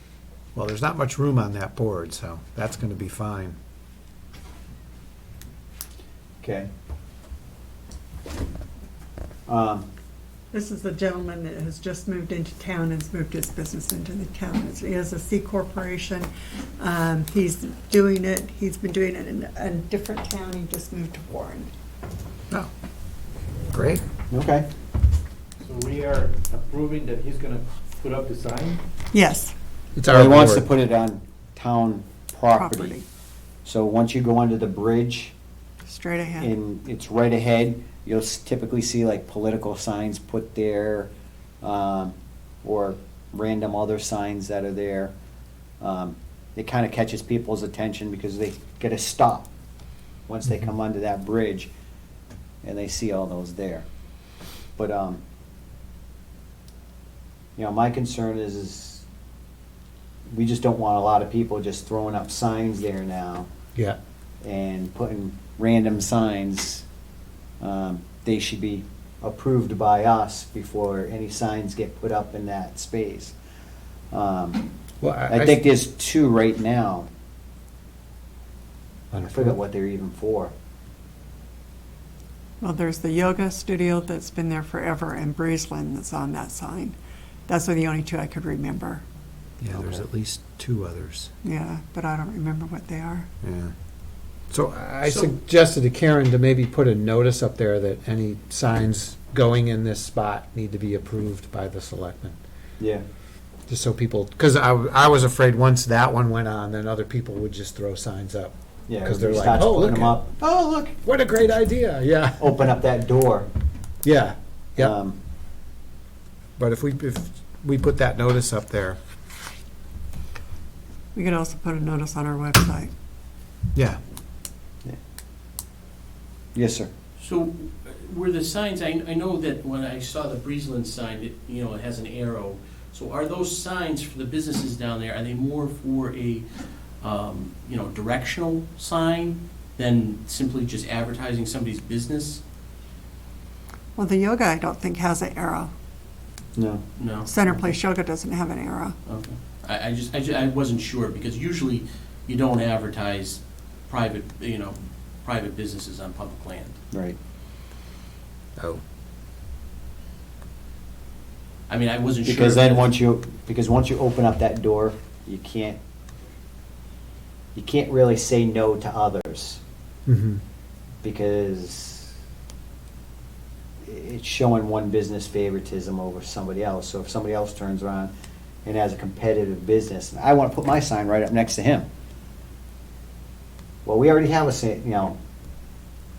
Well, there's not much room on that board, so that's gonna be fine. Okay. Um, This is the gentleman that has just moved into town, has moved his business into the town. It's- He has a C corporation. Um, He's doing it, he's been doing it in a different town, he just moved to Warren. No. Great. okay, So we are approving that he's gonna put up the sign? Yes, It's so our he wants to board. put it on town property. Property. So once you go under the bridge straight ahead. and it's right ahead, you'll s- typically see like political signs put there, um, or random other signs that are there. Um, It kind of catches people's attention because they get a stop once they come under that bridge and they see all those there. But, um, you know, my concern is, is we just don't want a lot of people just throwing up signs there now Yeah. and putting random signs, um, they should be approved by us before any signs get put up in that space. Um, Well, I, I think there's two right now. I On a forget what they're even for. Well, there's the yoga studio that's been there forever and Breezeland that's on that sign. That's the only two I could remember, Yeah, there's Okay. at least two others. yeah, but I don't remember what they are. Yeah. So I So- suggested to Karen to maybe put a notice up there that any signs going in this spot need to be approved by the selectmen. Yeah. Just so people, because I, I was afraid once that one went on, then other people would just throw signs up. Yeah. 'Cause they're everybody like, starts "Oh, putting look them at- up. Oh, look, What a great idea, yeah, open up that door. yeah, yeah. Um, But if we, if we put that notice up there, We could also put a notice on our website. yeah, Yes, sir. So uh, were the signs, I, I know that when I saw the Breezeland sign, it, you know, it has an arrow. So are those signs for the businesses down there, are they more for a, um, you know, directional sign than simply just advertising somebody's business? Well, the yoga, I don't think, has an arrow. No. No? Center Place Yoga doesn't have an arrow. Okay. I, I just, I ju- I wasn't sure, because usually you don't advertise private, you know, private businesses on public land. Right. oh, I mean, I wasn't sure. Because then if- once you, because once you open up that door, you can't, you can't really say no to others mm-hmm, because it's showing one business favoritism over somebody else. So if somebody else turns around and has a competitive business, and I want to put my sign right up next to him. Well, we already have a, sa- you know,